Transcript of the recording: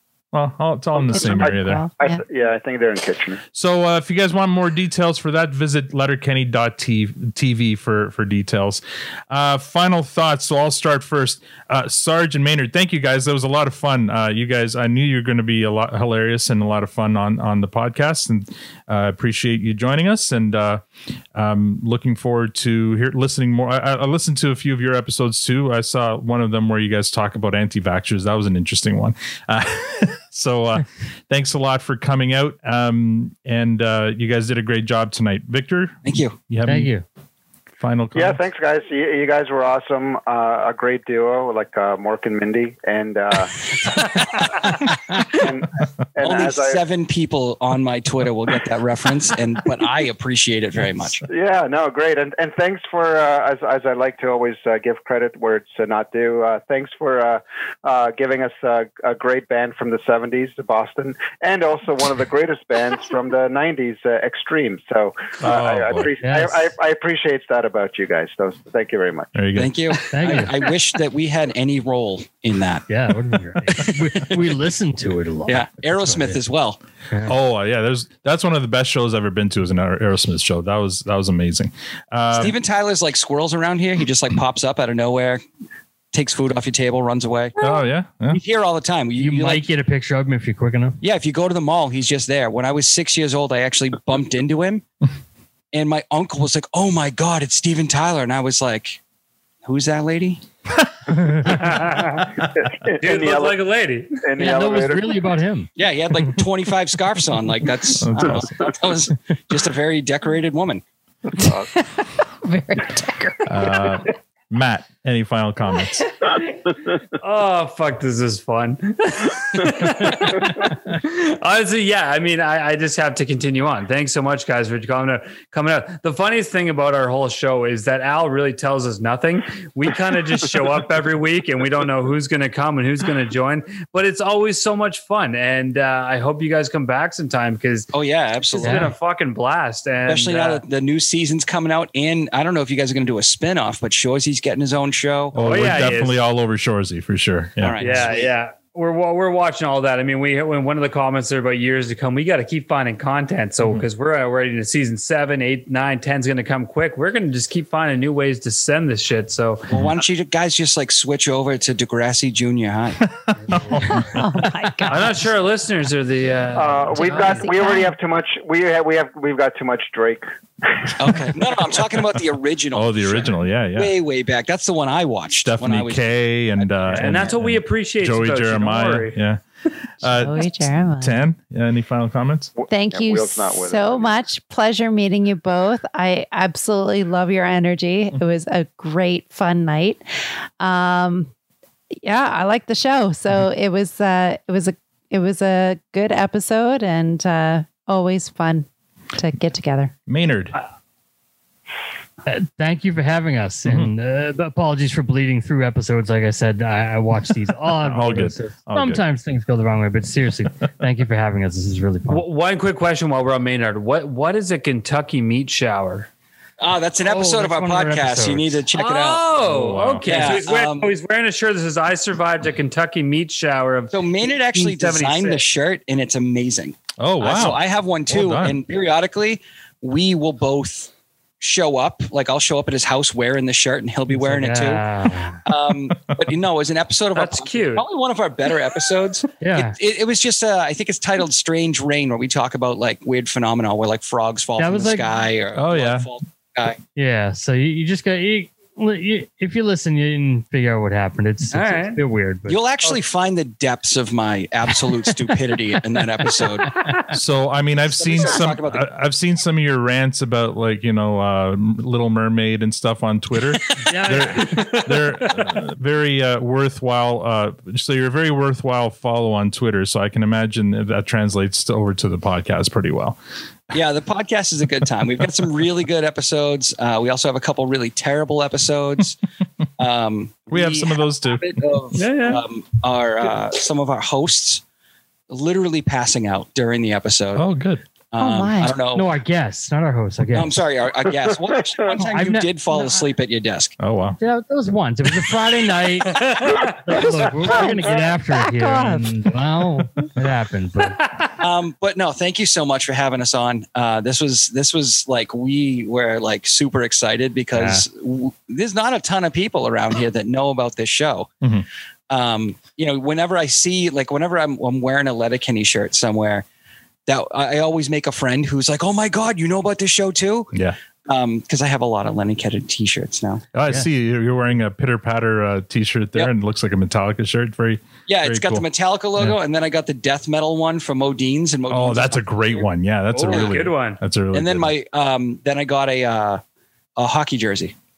Well, all- Oh, it's all in the same area there. I th- yeah, I think they're in Kitchener. So uh, if you guys want more details for that, visit letterkenny.tv for, for details. Uh, final thoughts. So I'll start first. Uh, Sarge and Maynard, thank you guys. That was a lot of fun. Uh, you guys, I knew you were going to be a lot hilarious and a lot of fun on, on the podcast and uh, appreciate you joining us and uh, um, looking forward to hear, listening more. I, I- I listened to a few of your episodes too. I saw one of them where you guys talk about anti-vaxxers. That was an interesting one. Uh, so uh, thanks a lot for coming out. Um, and uh, you guys did a great job tonight, Victor. Thank you. you have Thank any you. Final comment. Yeah, thanks, guys. You, you guys were awesome. Uh, a great duo, like uh, Mork and Mindy, and uh, and Only as I- seven people on my Twitter will get that reference, and but I appreciate it very much. yeah, no, great, and and thanks for uh, as as I like to always uh, give credit where it's uh, not due. Uh, thanks for uh, uh, giving us uh, a great band from the '70s, the Boston, and also one of the greatest bands from the '90s, uh, Extreme. So uh, I, I, Oh, boy. appreciate Yes. I, I, I appreciate that about you guys. So thank you very much. There you Thank you. I, I wish that we had any role in that. Yeah, it would be great. we, we listened to it a lot. Yeah, Aerosmith as well. Oh uh, yeah, there's that's one of the best shows I've ever been to is an Aer- Aerosmith show. That was that was amazing. Uh, Steven Tyler's like squirrels around here. He just like pops up out of nowhere, takes food off your table, runs away. Oh yeah, yeah. You hear all the time. You, You, you, might like, get a picture of him if you're quick enough. yeah, if you go to the mall, he's just there. When I was six years old, I actually bumped into him, and my uncle was like, "Oh my god, it's Steven Tyler," and I was like, Who's that lady? Dude looks like a lady. In the Yeah, that was elevator. really about him. Yeah, he had like 25 scarves on. Like that's Oh, I don't know, that was just a very decorated woman. very Uh, Matt, any final comments? oh fuck this is fun honestly yeah i mean I, I just have to continue on thanks so much guys for coming out coming out the funniest thing about our whole show is that al really tells us nothing we kind of just show up every week and we don't know who's going to come and who's going to join but it's always so much fun and uh, i hope you guys come back sometime because Oh yeah, it's absolutely. been a fucking blast and Especially now uh, that the new season's coming out, and I don't know if you guys are going to do a spin-off, but Shorzy's getting his own show. Oh, we're yeah, he is. definitely all over Shorzy for sure. Yeah. All right. Yeah, sweet. yeah. We're wa- we're watching all that. I mean, we when one of the comments there about years to come, we got to keep finding content. So Mm-hmm. because we're already into season seven, eight, nine, ten's going to come quick. We're going to just keep finding new ways to send this shit. So Well, why don't you guys just like switch over to Degrassi Junior High? I'm not sure our listeners are the. Uh, Uh, we've got. We already have too much. We have. We have. We've got too much Drake. okay, no, no, I'm talking about the original. Oh, the original. Yeah, yeah. Way, way back. That's the one I watched when I Stephanie was. K and uh, and that's what we appreciate. Joey about you, don't Jeremiah. worry. Yeah. Uh, Joey Jeremiah. Tan, yeah, any final comments? Thank you so much. Pleasure meeting you both. I absolutely love your energy. It was a great fun night. Um yeah, I like the show. So it was uh it was a it was a good episode and uh always fun to get together. Maynard. Uh, thank you for having us, Mm-hmm. and uh, apologies for bleeding through episodes. Like I said, I, I watch these all. out of All order, good. so All good. sometimes things go the wrong way, but seriously, thank you for having us. This is really fun. W- one quick question while we're on Maynard. What what is a Kentucky meat shower? Oh, that's an episode that's of our one of our podcast. You episodes. need to check it out. Oh, Oh, wow. okay. Yeah, so he's, wearing, um, oh, he's wearing a shirt that says "I survived a Kentucky meat shower." Of So Maynard actually designed the 1976. shirt, and it's amazing. Oh Uh, so wow. I have one too, Well done. and periodically we will both show up. Like I'll show up at his house wearing the shirt, and he'll be wearing it too. Yeah. Um, but you know, it was an episode of That's our, cute. probably one of our better episodes. Yeah. It, it, it was just uh, I think it's titled "Strange Rain," where we talk about like weird phenomena where like frogs fall That from was the like- sky or Oh, yeah. fall from the sky. Yeah, so you, you just got you, you, if you listen, you can figure out what happened. It's, it's, All it's right. a bit weird, but oh. You'll actually find the depths of my absolute stupidity in that episode. So I mean, I've So seen we started some. talking about I- I've seen some of your rants about like you know, uh, Little Mermaid and stuff on Twitter. Oh, yeah, They're uh, very uh, worthwhile. Uh, so you're a very worthwhile follow on Twitter. So I can imagine that, that translates to, over to the podcast pretty well. yeah, the podcast is a good time. We've got some really good episodes. Uh, we also have a couple really terrible episodes. Um, We have some of those too. habit of Yeah, yeah. Um, our uh, some of our hosts literally passing out during the episode. Oh, good. Um, my. I don't know. no, our guests, not our hosts. I No, guess I'm sorry. I, I guess one, one time I've you ne- did fall no, I- asleep at your desk. Oh wow. Yeah, that was once. It was a Friday night. Look, look, we're, we're gonna get after it here. And, well, it happened, but Um, but no, thank you so much for having us on. Uh, this was this was like we were like super excited because w- there's not a ton of people around here that know about this show. Mhm. Um, you know, whenever I see like whenever I'm I'm wearing a Letterkenny shirt somewhere, that I I always make a friend who's like, "Oh my god, you know about this show too?" Yeah. Um, because I have a lot of Lenny Ketted t-shirts now. I Yeah. see you're you're wearing a pitter patter uh, t-shirt there, Yep. and it looks like a Metallica shirt. Very. Yeah, Very it's got cool. the Metallica logo, and then I got the death metal one from Modine's and Modine's Oh, that's a great one. Yeah, that's a Oh, really good one. That's a really. and then good my um then I got a uh a hockey jersey.